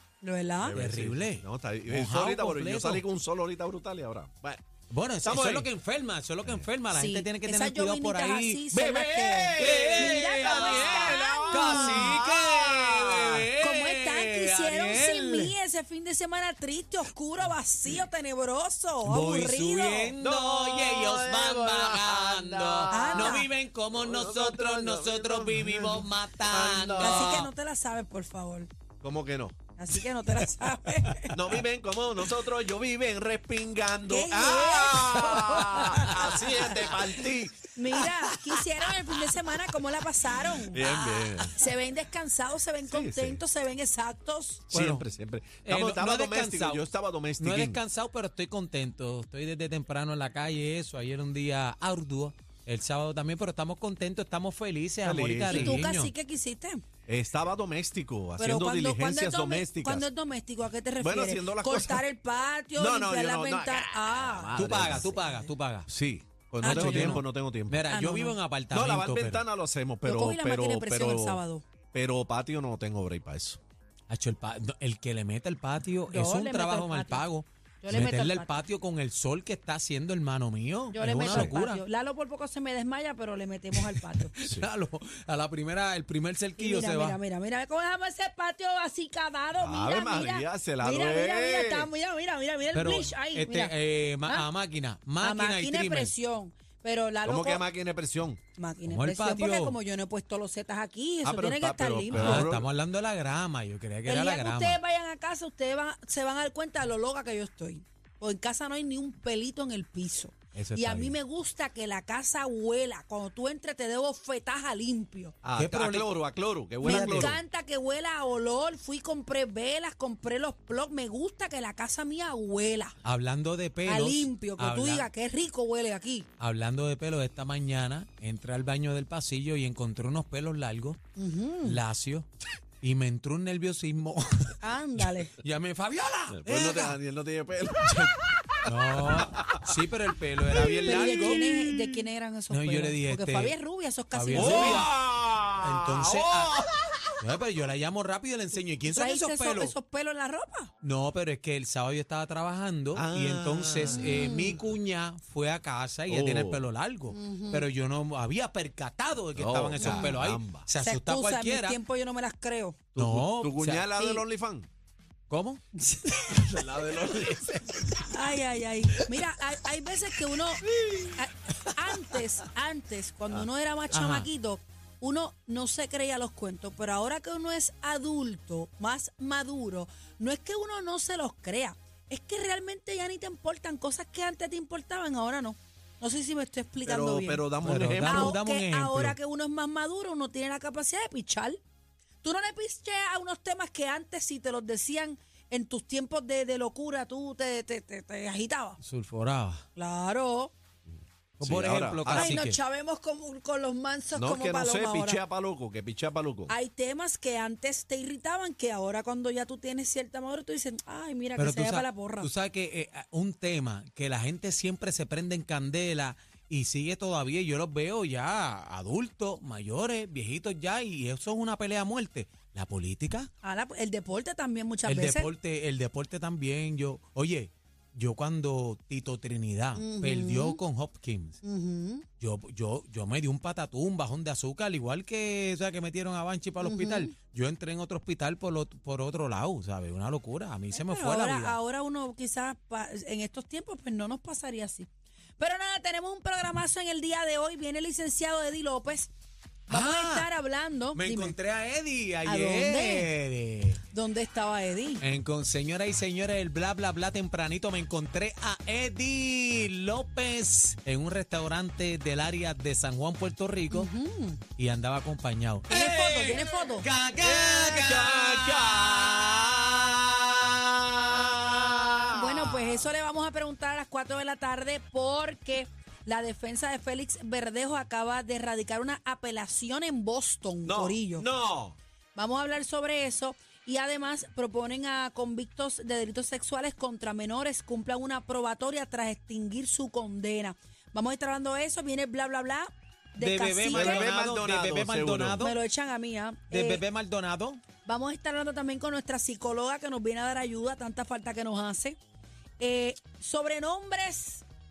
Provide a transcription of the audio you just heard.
¿Verdad? Debe ser. terrible. No, está Mojado el sol ahorita, pero yo completo. salí con un sol ahorita brutal y ahora. Bueno, bueno, eso, Estamos eso ahí. es lo que enferma, eso es lo que enferma. La Sí, gente tiene que esas tener cuidado por llovinitas ahí. así son las que- ¡Bebé! Mira cómo están. ¡Cacique! ¡Bebé! ¿Cómo están? ¿Qué hicieron sin Ariel. mí ese fin de semana triste, oscuro, vacío, tenebroso, Voy aburrido? subiendo y ellos van bajando. No viven como nosotros, nosotros vivimos matando. Así que no te la sabes, por favor. ¿cómo que no? Así que no te la sabes. No viven como nosotros, yo viven respingando. ¿Qué es ¡Ah! Así es, te partí. Mira, ¿qué hicieron el fin de semana? ¿Cómo la pasaron? Ah, Bien, bien. Se ven descansados, se ven contentos, se ven exactos. Bueno, siempre, siempre. Eh, Estamos- no- estaba no he doméstico, descansado. yo estaba doméstico. No he descansado, pero estoy contento. Estoy desde temprano en la calle, eso. Ayer un día arduo. El sábado también, pero estamos contentos, estamos felices, amor y Felices. ¿Y tú, cariño. casi que quisiste? Estaba doméstico, Pero haciendo cuando, cuando, es diligencias dome- domésticas. cuando es doméstico, ¿a qué te refieres? Bueno, haciendo las Cortar cosas. el patio, No, no, limpiar yo las no, no, ventanas. ah, Tú Madre pagas, mía. tú pagas, tú pagas. Sí, pues no Ah, tengo yo no. tiempo, no tengo tiempo. Mira, Ah, yo no, vivo no. en no, apartamento. lavar pero- ventana lo hacemos, pero cogí la pero máquina de presión pero el sábado. pero patio no tengo break para eso. Hacho, el, pa- no, el que le meta el patio Yo es le un meto trabajo el mal patio. pago. Yo le meto Meterle el el patio con el sol que está haciendo, hermano mío. yo es le una meto locura. al patio. Lalo por poco se me desmaya, pero le metemos al patio. Claro, a la primera, el primer Y cerquillo mira, se va. mira, mira, mira, cómo dejamos ese patio así cavado. Ave Mira, María, mira, se la mira, mira, mira, duele. está- mira, mira, mira, mira el Pero bleach ahí, este, mira. eh, ma- ¿Ah? a máquina, A máquina, y máquina de trimmer. presión. Pero Lalo ¿Cómo que co- máquina de presión? Máquina Como de el presión, patio. porque como yo no he puesto los setas aquí, eso Ah, pero tiene que está- estar pero- limpio. Ah, Pero- estamos hablando de la grama, yo creía que El era la día que grama. ustedes vayan a casa, ustedes van- se van a dar cuenta de lo loca que yo estoy. Porque en casa no hay ni un pelito en el piso. Eso y está a mí bien. me gusta que la casa huela. Cuando tú entres, te debo fetaja limpio. Ah, ¿Qué a problema? cloro, a cloro, que Me huele a cloro. encanta que huela a olor. Fui, compré velas, compré los plugs. Me gusta que la casa mía huela Hablando de pelos. a limpio. Que tú habla- digas, qué rico huele aquí. Hablando de pelos, esta mañana entré al baño del pasillo y encontré unos pelos largos, lacios, y me entró un nerviosismo. Ándale. Llamé, Fabiola. Después no ven te, acá". Daniel no tiene pelo. No, sí, pero el pelo era bien Pero ¿y ¿de, largo. quién es- de quién eran esos No, yo pelos? le dije, Porque este, Fabi es rubia, esos casi Fabi es rubia. rubia. ¡Ah! Entonces, ¡Oh! No, pero yo la llamo rápido y le enseño. ¿Y quién son ¿Traíste esos pelos? esos pelos en la ropa? No, pero es que el sábado yo estaba trabajando y Ah. entonces eh, mi cuña fue a casa y ella tiene el Oh. pelo largo. Pero yo no había percatado de que Oh, estaban esos pelos ahí. caramba. Se Esa asusta excusa, En cualquiera. mis tiempos yo no me las creo. ¿Tu, No, ¿Tu o sea, cuñada la sí. del OnlyFans? ¿Cómo? La del OnlyFans. Ay, ay, ay. Mira, hay, hay veces que uno. a- Antes, antes, cuando uno era más Ah, Ajá. chamaquito, uno no se creía los cuentos, pero ahora que uno es adulto, más maduro, no es que uno no se los crea, es que realmente ya ni te importan cosas que antes te importaban, ahora no. No sé si me estoy explicando Pero, bien. Ah, pero dame un Pero ejemplo. dame- Ahora un que- ejemplo. Ahora que uno es más maduro, uno tiene la capacidad de pichar. Tú no le picheas a unos temas que antes, si te los decían en tus tiempos de, de locura, tú te, te, te- te agitabas. Sulforaba. Claro. Sí, Por ahora- ejemplo, ahora- Ay, cacique. nos chavemos con, con los mansos No, como que no sé, paloma ahora. pichea paluco, que pichea paluco. Hay temas que antes te irritaban que ahora cuando ya tú tienes cierta madurez tú dices, ay, mira, que se vaya sa- para la porra. tú sabes que eh, un tema que la gente siempre se prende en candela y sigue todavía, y yo los veo ya adultos, mayores, viejitos ya, y eso es una pelea a muerte. La política, Ahora, Ah, el deporte también muchas el veces. deporte, el deporte también. Yo, oye, yo cuando Tito Trinidad perdió con Hopkins, Ujú. yo, yo, yo me di un patatú, un bajón de azúcar, al igual que, o sea, que metieron a Banchi para el hospital. Yo entré en otro hospital por, lo- por otro lado, ¿sabes? Una locura. A mí se me Pero fue ahora, la vida. ahora uno quizás pa- en estos tiempos pues no nos pasaría así. Pero nada, tenemos un programazo en el día de hoy. Viene el licenciado Eddie López. Vamos a Ah, estar hablando. Me Oh, Dime, encontré a Eddie ayer. ¿Dónde estaba Eddie? En con señoras y señores, el bla bla bla tempranito me encontré a Eddie López en un restaurante del área de San Juan, Puerto Rico, y andaba acompañado. ¿Tiene foto? ¿Tiene foto? Ga, ga, ga, ga. Bueno, pues eso le vamos a preguntar a las 4 de la tarde porque la defensa de Félix Verdejo acaba de erradicar una apelación en Boston, no, Corillo. no. Vamos a hablar sobre eso. Y además proponen a convictos de delitos sexuales contra menores cumplan una probatoria tras extinguir su condena. Vamos a estar hablando de eso. Viene bla, bla, bla. De, De bebé cacique. Maldonado, de bebé Bebé Maldonado, Maldonado, Me lo echan a mí, ¿ah? de Eh, bebé Maldonado. Vamos a estar hablando también con nuestra psicóloga que nos viene a dar ayuda, tanta falta que nos hace. Eh, sobrenombres